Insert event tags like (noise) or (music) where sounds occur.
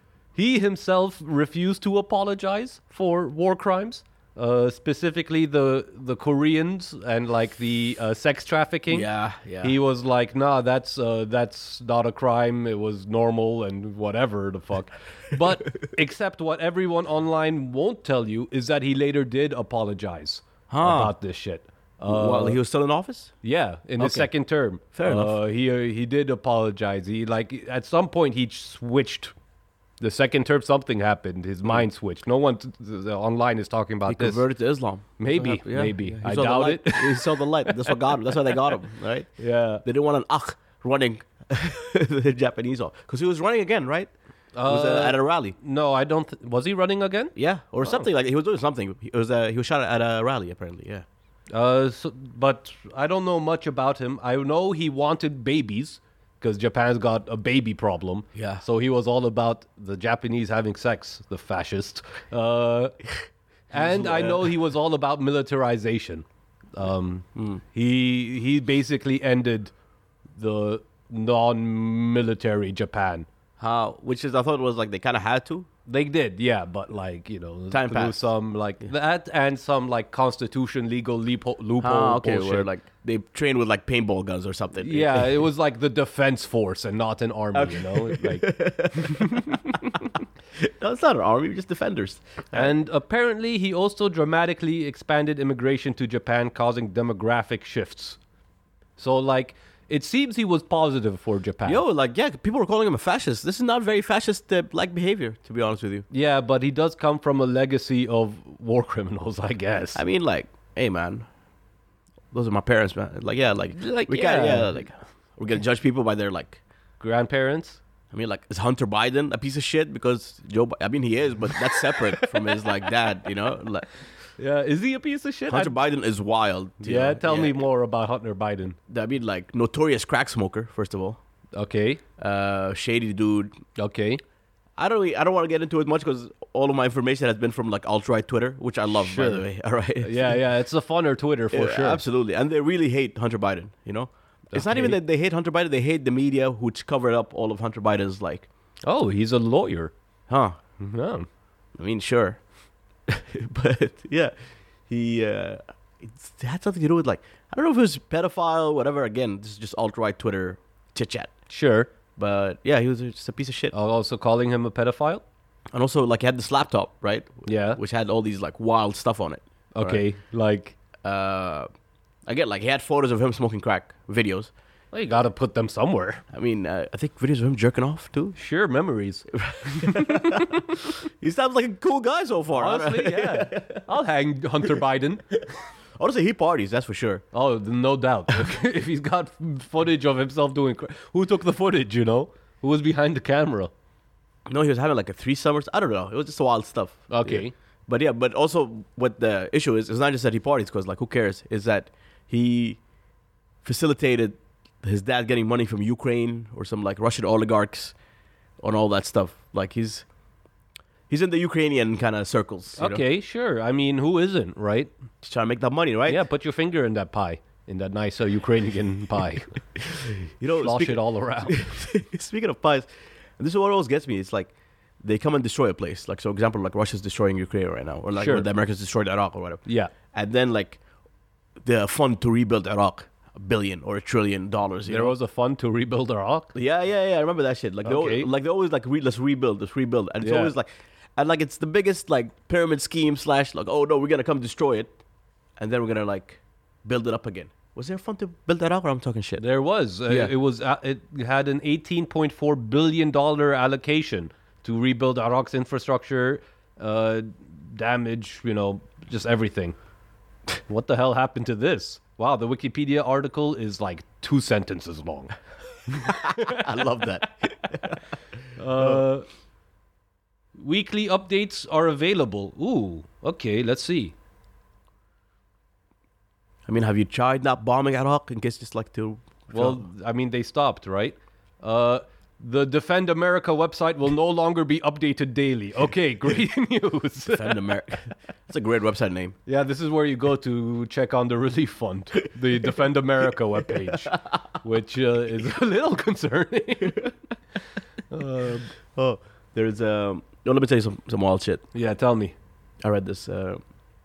He himself refused to apologize for war crimes, uh, specifically the the Koreans and like the uh, sex trafficking. Yeah, yeah. He was like, "Nah, that's uh, that's not a crime. It was normal and whatever the (laughs) fuck." But except what everyone online won't tell you is that he later did apologize about this shit. Uh, While he was still in office? yeah, in his Okay. second term. Fair enough. Uh, he uh, he did apologize. He like at some point he switched. The second term, something happened. His mind switched. No one t- t- t- online is talking about He this. converted to Islam. Maybe, That's what happened, maybe. He I saw the doubt light. it. (laughs) he saw the light. That's what got him. That's why they got him, right? Yeah. They didn't want an akh running (laughs) the Japanese off. Because he was running again, right? It was uh, oh. Uh, at a rally. No, I don't. Th- was he running again? Yeah, or something like he was doing something. He was uh, he was shot at a rally apparently. Yeah. Uh, so, but I don't know much about him. I know he wanted babies because Japan's got a baby problem. Yeah. So he was all about the Japanese having sex, the fascist. (laughs) Uh, and uh, I know he was all about militarization. Um, Hmm. He he basically ended the non-military Japan. How? Which is I thought was like they kind of had to. They did, yeah, but like you know, Time through passed. some like that and some like constitution legal leepo- loophole. Ah, okay. bullshit. Where like they trained with like paintball guns or something. Yeah, (laughs) it was like the defense force and not an army, you know? It's (laughs) Like, no, it's not an army. We're just defenders. and apparently, he also dramatically expanded immigration to Japan, causing demographic shifts. So, like, it seems he was positive for Japan. Yo, like yeah, people were calling him a fascist. This is not very fascist uh, like behavior, to be honest with you. Yeah, but he does come from a legacy of war criminals, (laughs) I guess. I mean, like, hey, man, those are my parents, man. Like, yeah, like, Like, we can't, yeah. yeah, like, we're gonna judge people by their like. Grandparents? I mean, like, is Hunter Biden a piece of shit because Joe? Bi- I mean, he is, but that's separate from his like dad, you know. Like, Yeah, is he a piece of shit? I- Hunter Biden is wild. you yeah, know? tell me more about Hunter Biden. I mean, like, notorious crack smoker, first of all, Okay, uh, shady dude. okay. I don't, really, I don't want to get into it much because all of my information has been from like alt right Twitter, which I love, by Sure. the way. (laughs) All right, Yeah, yeah, it's a funner Twitter for Yeah, sure. Absolutely. And they really hate Hunter Biden, you know? It's not even Okay. that they hate Hunter Biden, they hate the media which covered up all of Hunter Biden's like, Oh, he's a lawyer. huh. No. I mean, sure. (laughs) but yeah, he uh it's, it had something to do with like I don't know if it was pedophile, whatever. Again, this is just alt right Twitter chit chat. Sure. But yeah, he was just a piece of shit. Also calling him a pedophile? And also like he had this laptop, right? Yeah. Which had all these like wild stuff on it. right? Okay, like Uh again, like he had photos of him smoking crack, videos. well, you gotta put them somewhere. I mean, uh, I think videos of him jerking off too. Sure, (laughs) memories. He sounds like a cool guy so far. (laughs) Honestly, yeah. (laughs) I'll hang Hunter Biden. Honestly, he parties, that's for sure. Oh, th- no doubt. (laughs) if he's got footage of himself doing, cr- who took the footage? You know, who was behind the camera? No, he was having like a three summers. I don't know. It was just wild stuff. Okay. Yeah. But yeah, but also what the issue is, it's not just that he parties, because like who cares? Is that he facilitated his dad getting money from Ukraine or some like Russian oligarchs on all that stuff. Like he's he's in the Ukrainian kind of circles. You Know? Okay, sure. I mean, who isn't, right? Just trying to make that money, right? Yeah, put your finger in that pie, in that nice uh, Ukrainian pie. (laughs) You know, Slosh speak- it all around. (laughs) Speaking of pies, and this is what always gets me. It's like they come and destroy a place. Like, so example, like Russia's destroying Ukraine right now, or like Sure. the Americans destroyed Iraq or whatever. (laughs) Yeah. And then like the fund to rebuild Iraq, a billion or a trillion dollars. You There know? was a fund to rebuild Iraq. yeah, yeah, yeah. I remember that shit. Like, they Okay. always, like they always like re- let's rebuild, let's rebuild, and it's Yeah. always like, and like it's the biggest like pyramid scheme slash like oh no we're gonna come destroy it, and then we're gonna like build it up again. Was there a fund to build Iraq or I'm talking shit? There was. Uh, Yeah. It was. Uh, it had an 18.4 billion dollar allocation to rebuild Iraq's infrastructure uh, damage, you know, just everything. what the hell happened to this? Wow, the Wikipedia article is like two sentences long. (laughs) I love that. Uh, Weekly updates are available. Ooh, okay, let's see. I mean, have you tried not bombing Iraq in case just like to? (laughs) Well, I mean, they stopped, right? Uh, the Defend America website will no longer be updated daily. Okay, great (laughs) news. (laughs) Defend America. (laughs) That's a great website name. yeah, this is where you go to check on the relief fund, (laughs) the Defend America webpage, which uh, is a (laughs) little concerning. Oh, there's um. No, let me tell you some some wild shit. yeah, tell me. I read this uh,